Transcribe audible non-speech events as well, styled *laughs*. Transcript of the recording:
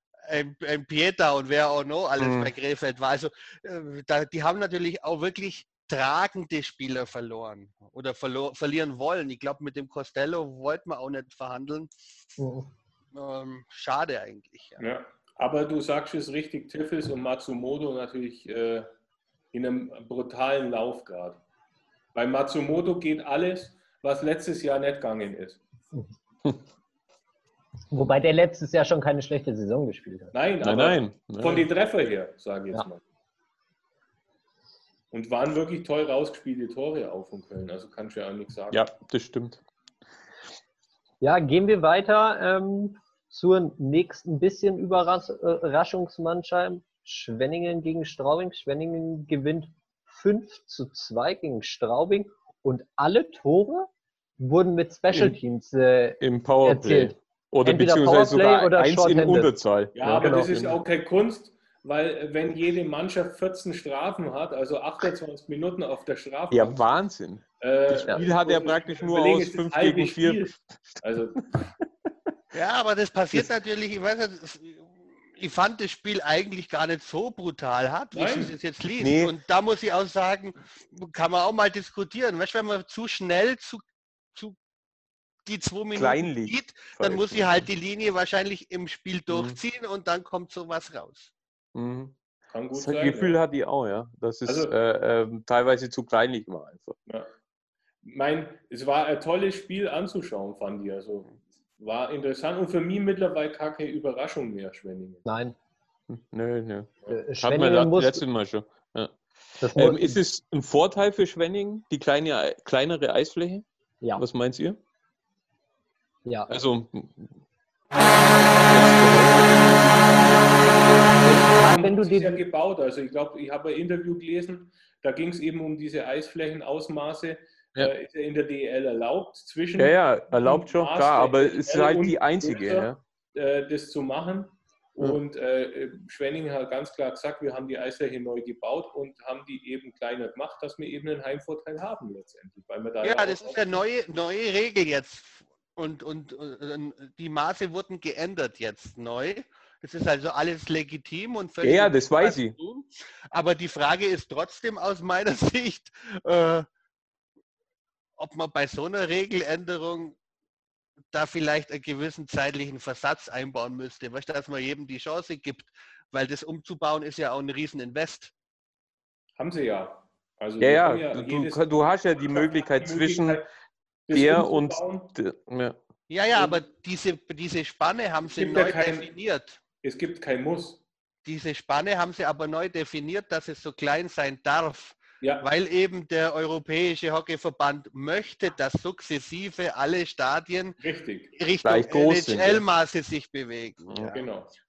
ein, ein Pieter und wer auch noch alles mhm. bei Krefeld war. Also äh, da, die haben natürlich auch wirklich tragende Spieler verloren oder verlo verlieren wollen. Ich glaube, mit dem Costello wollten wir auch nicht verhandeln. Mhm. Ähm, schade eigentlich. Ja. ja. aber du sagst es richtig, Tiffels und Matsumoto natürlich äh, in einem brutalen Lauf gerade. Bei Matsumoto geht alles, was letztes Jahr nicht gegangen ist. *laughs* Wobei der letztes Jahr schon keine schlechte Saison gespielt hat. Nein, nein, nein, nein. Von den Treffer her, sage ich jetzt ja. mal. Und waren wirklich toll rausgespielte Tore auch von Köln. Also kannst du ja auch nichts sagen. Ja, das stimmt. Ja, gehen wir weiter ähm, zur nächsten bisschen Überraschungsmannschaft. Schwenningen gegen Straubing. Schwenningen gewinnt 5 zu 2 gegen Straubing und alle Tore wurden mit Special Teams äh, im Powerplay. Erzielt. Oder Entweder beziehungsweise Powerplay sogar oder eins in Unterzahl. Ja, ja aber genau. das ist auch keine Kunst weil äh, wenn jede Mannschaft 14 Strafen hat, also 28 Minuten auf der Strafe. Ja, Wahnsinn. Äh, das Spiel hat er praktisch nur aus 5 gegen 4. Also. *laughs* ja, aber das passiert natürlich, ich weiß nicht, ich fand das Spiel eigentlich gar nicht so brutal hart, wie Nein. es jetzt liest. Nee. Und da muss ich auch sagen, kann man auch mal diskutieren. Weißt, wenn man zu schnell zu, zu die zwei Minuten Kleinlich. sieht, dann muss ich halt die Linie wahrscheinlich im Spiel mhm. durchziehen mhm. und dann kommt sowas raus. Mhm. Kann gut das sein. Gefühl ja. hat die auch, ja. Das ist also, äh, äh, teilweise zu kleinlich war einfach. Ja. Mein, es war ein tolles Spiel anzuschauen, fand ich. Also war interessant und für mich mittlerweile gar keine Überraschung mehr, Schwenningen. Nein. Nö, nö. Äh, Hat man muss, letztes Mal schon. Ja. Ähm, ist es ein Vorteil für Schwenningen, die kleine, kleinere Eisfläche? Ja. Was meint ihr? Ja. Also. Wenn du die ja gebaut, also ich glaube, ich habe ein Interview gelesen, da ging es eben um diese Eisflächenausmaße. Ja. Äh, ist ja in der DEL erlaubt zwischen. Ja, ja, erlaubt schon, klar, aber es ist halt die einzige. Größer, ja. äh, das zu machen. Und äh, Schwenning hat ganz klar gesagt, wir haben die Eisfläche neu gebaut und haben die eben kleiner gemacht, dass wir eben einen Heimvorteil haben letztendlich. Weil wir da ja, ja das ist eine neue, neue Regel jetzt. Und, und, und, die Maße wurden geändert jetzt neu. Das ist also alles legitim und völlig. Ja, das weiß ich. Aber die Frage ist trotzdem aus meiner *laughs* Sicht, äh, ob man bei so einer Regeländerung da vielleicht einen gewissen zeitlichen Versatz einbauen müsste, weißt, dass man jedem die Chance gibt, weil das umzubauen ist ja auch ein Riesen-Invest. Haben sie ja. Also ja, ja, ja du, du, hast ja die Möglichkeit zwischen der und ja. ja, ja, aber diese, diese Spanne haben sie neu ja kein, definiert. Es gibt kein Muss. Diese Spanne haben sie aber neu definiert, dass es so klein sein darf. Ja. Weil eben der Europäische Hockeyverband möchte, dass sukzessive alle Stadien Richtig. Richtung NHL-Maße sich bewegen. Ja. Genau.